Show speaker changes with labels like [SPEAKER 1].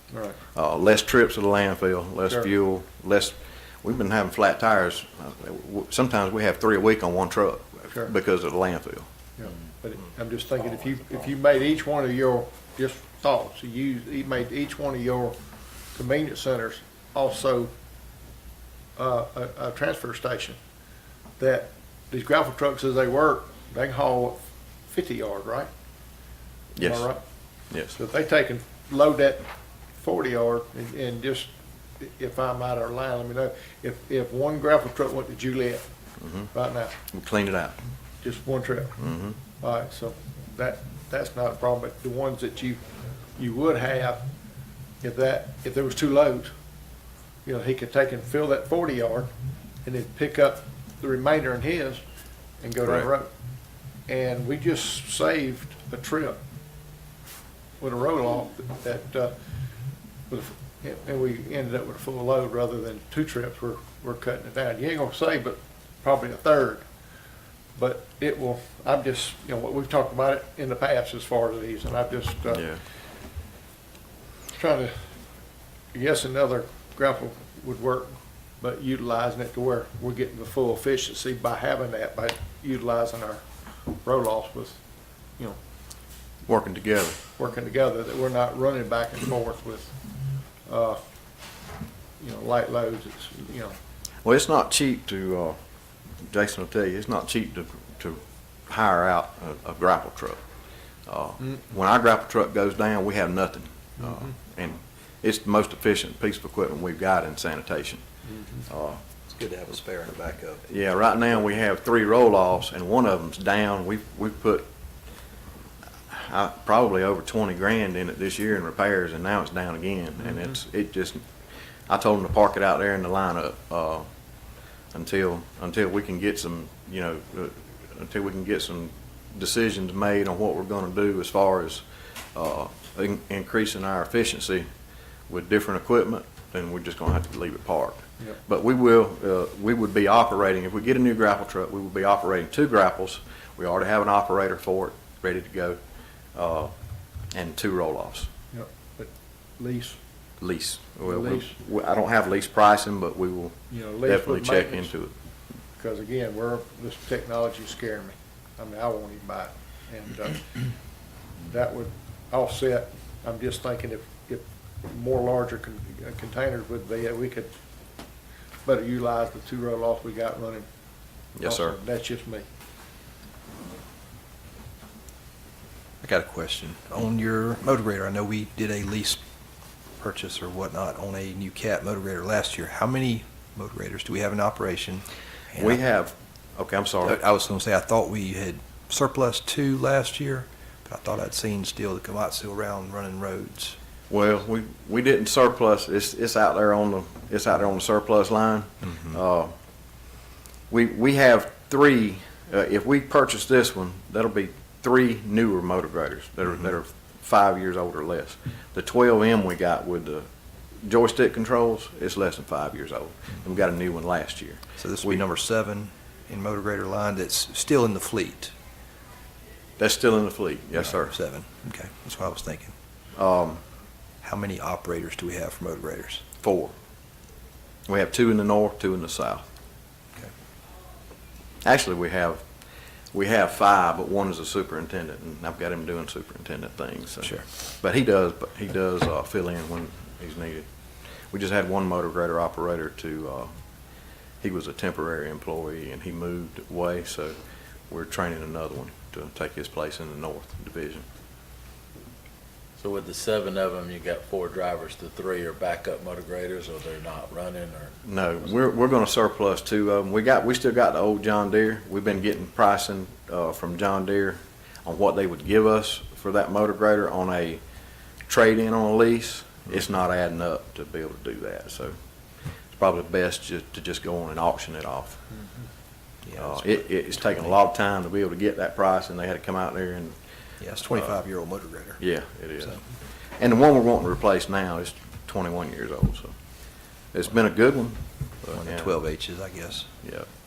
[SPEAKER 1] Right.
[SPEAKER 2] Uh, less trips to the landfill, less
[SPEAKER 1] Sure.
[SPEAKER 2] fuel, less, we've been having flat tires. Uh, w- Sometimes we have three a week on one truck
[SPEAKER 1] Sure.
[SPEAKER 2] because of the landfill.
[SPEAKER 1] Yeah, but I'm just thinking, if you, if you made each one of your, just thoughts, you, you made each one of your convenience centers also uh, a, a transfer station, that these gravel trucks, as they work, they can haul fifty yard, right? Am I
[SPEAKER 2] Yes,
[SPEAKER 1] right?
[SPEAKER 2] yes.
[SPEAKER 1] So if they take and load that forty yard and, and just, if I'm out of line, let me know, if, if one gravel truck went to Juliet right now,
[SPEAKER 2] We clean it out.
[SPEAKER 1] just one trip? All right, so that, that's not a problem, but the ones that you, you would have, if that, if there was two loads, you know, he could take and fill that forty yard and then pick up the remainder in his and go down the
[SPEAKER 2] Correct.
[SPEAKER 1] road. And we just saved a trip with a roll off that, uh, with, and we ended up with a full load rather than two trips, we're, we're cutting it down. You ain't gonna save, but probably a third. But it will, I'm just, you know, what we've talked about it in the past as far as these, and I'm just, uh,
[SPEAKER 2] Yeah.
[SPEAKER 1] trying to, yes, another grapple would work, but utilizing it to where we're getting the full efficiency by having that, by utilizing our roll offs with, you know,
[SPEAKER 2] Working together.
[SPEAKER 1] working together, that we're not running back and forth with, uh, you know, light loads, it's, you know,
[SPEAKER 2] Well, it's not cheap to, uh, Jason will tell you, it's not cheap to, to hire out a, a grapple truck. Uh,
[SPEAKER 1] Mm. Mm-hmm.
[SPEAKER 2] when our grapple truck goes down, we have nothing. Uh, and it's the most efficient piece of equipment we've got in sanitation. Uh,
[SPEAKER 3] It's good to have a spare and a backup.
[SPEAKER 2] Yeah, right now we have three roll-offs and one of them's down. We've, we've put uh, probably over twenty grand in it this year in repairs and now it's down again. And it's, it just, I told them to park it out there in the lineup, uh, until, until we can get some, you know, uh, until we can get some decisions made on what we're gonna do as far as, uh, in- increasing our efficiency with different equipment, then we're just gonna have to leave it parked.
[SPEAKER 1] Yep.
[SPEAKER 2] But we will, uh, we would be operating, if we get a new grapple truck, we would be operating two grapples. We already have an operator for it, ready to go, uh, and two roll-offs,
[SPEAKER 1] you know, but lease,
[SPEAKER 2] lease. Well, we-
[SPEAKER 1] Lease.
[SPEAKER 2] we- I don't have lease pricing, but we will
[SPEAKER 1] you know, lease with
[SPEAKER 2] definitely check
[SPEAKER 1] maintenance.
[SPEAKER 2] into it.
[SPEAKER 1] Because again, we're, this technology's scaring me. I mean, I won't even buy it. And uh, that would offset, I'm just thinking if, if more larger con- uh, containers would be, uh, we could better utilize the two roll-offs we got running.
[SPEAKER 2] Yes, sir.
[SPEAKER 1] That's just me.
[SPEAKER 3] I got a question. On your motivator, I know we did a lease purchase or whatnot on a new cat motivator last year. How many motivators do we have in operation? And
[SPEAKER 2] We
[SPEAKER 3] I-
[SPEAKER 2] have, okay, I'm sorry.
[SPEAKER 3] I was gonna say, I thought we had surplus two last year, but I thought I'd seen still the Komatsu around running roads.
[SPEAKER 2] Well, we, we didn't surplus, it's, it's out there on the, it's out there on the surplus line. Uh, We, we have three, uh, if we purchase this one, that'll be three newer motor graders that are, that are five years old or less. The twelve M we got with the joystick controls, it's less than five years old. And we got a new one last year.
[SPEAKER 3] So this will be number seven in motivator line that's still in the fleet.
[SPEAKER 2] That's still in the fleet, yes, sir.
[SPEAKER 3] Seven. Okay, that's what I was thinking.
[SPEAKER 2] Um,
[SPEAKER 3] How many operators do we have for motivators?
[SPEAKER 2] four. We have two in the north, two in the south.
[SPEAKER 3] Okay.
[SPEAKER 2] Actually, we have, we have five, but one is a superintendent, and I've got him doing superintendent things. so-
[SPEAKER 3] Sure.
[SPEAKER 2] But he does, but he does uh, fill in when he's needed. We just had one motor grader operator to, uh, he was a temporary employee, and he moved away, so we're training another one to take his place in the north division.
[SPEAKER 4] So with the seven of them, you got four drivers, the three are backup motor graders, or they're not running, or?
[SPEAKER 2] No, we're, we're gonna surplus two of them. We got, we still got the old John Deere. We've been getting pricing, uh, from John Deere on what they would give us for that motor grader on a trade-in on a lease. It's not adding up to be able to do that, so it's probably best ju- to just go on and auction it off.
[SPEAKER 3] Yeah,
[SPEAKER 2] Uh,
[SPEAKER 3] it's-
[SPEAKER 2] it, it's taken a lot of time to be able to get that price, and they had to come out there and,
[SPEAKER 3] Yeah, it's twenty-five year old motor grader.
[SPEAKER 2] yeah, it is.
[SPEAKER 3] So-
[SPEAKER 2] And the one we're wanting to replace now is twenty-one years old, so it's been a good one. but,
[SPEAKER 3] One
[SPEAKER 2] yeah,
[SPEAKER 3] of twelve H's, I guess.
[SPEAKER 2] Yeah.